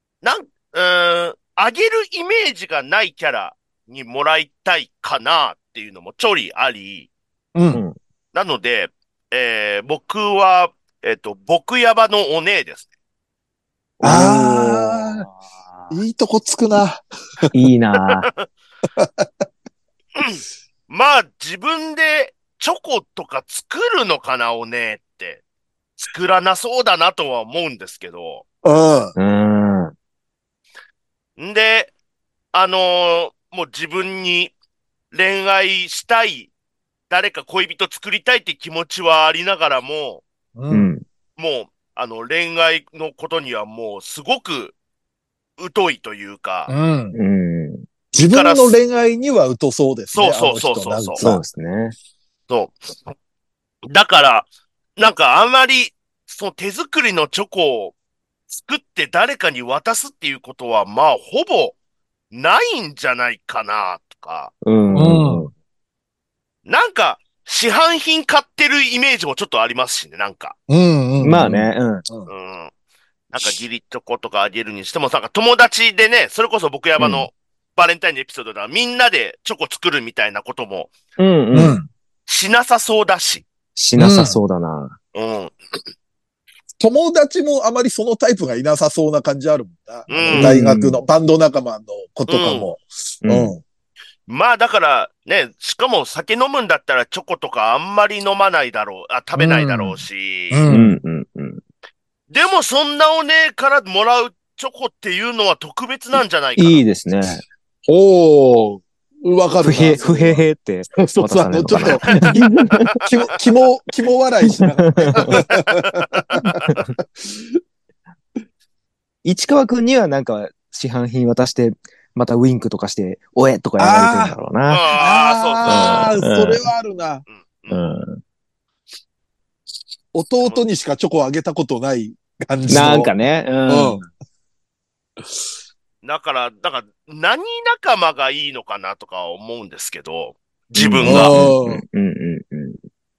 なん、うーん、あげるイメージがないキャラにもらいたいかなっていうのもちょりあり。うん。なので、えー僕は、えっ、と、僕ヤバのお姉です。あおーいいとこつくな。いいなぁまあ、自分でチョコとか作るのかな、お姉って。作らなそうだなとは思うんですけど。うん。うーん。んで、あのーもう自分に恋愛したい、誰か恋人作りたいって気持ちはありながらも、う。うんん。もう、あの、恋愛のことにはもうすごく疎いというか、うん。うん。自分の恋愛には疎そうですね。そうそうそうあのそう人そなうんでかすね。そう。だから、なんかあんまり、その手作りのチョコを作って誰かに渡すっていうことは、まあ、ほぼないんじゃないかな、とか。うん。うなんか、市販品買ってるイメージもちょっとありますしね、なんか。うんうん。まあ。ね、うん。うん。なんか、ギリチョコとかあげるにしても、なんか友達でね、それこそ僕やばうのバレンタインのエピソードでは、みんなでチョコ作るみたいなこともうんううん。ん。しなさそうだし。しなさそうだな。うん。友達もあまりそのタイプがいなさそうな感じあるもんな。うん大学のバンド仲間の子とかも。うんうん。まあだからね、しかも酒飲むんだったらチョコとかあんまり飲まないだろう、あ、食べないだろうし、う。うんんうんうん。でもそんなお姉からもらうチョコっていうのは特別なんじゃないかな。いいですね。おー。わかるな。不平、不平平って。 そうそう、あの、ちょっと、き も、きも、きも笑いしながら。市川くんにはなんか市販品渡して、またウィンクとかして、おえとかやられてるんだろうな。ああ、ーそうそそうれはあるな。そううそう。ん。弟にしかチョコをあげたことない感じの。なんかね。う。うんだから、だから何仲間がいいのかなとか思うんですけど、自分が。うんうんうん。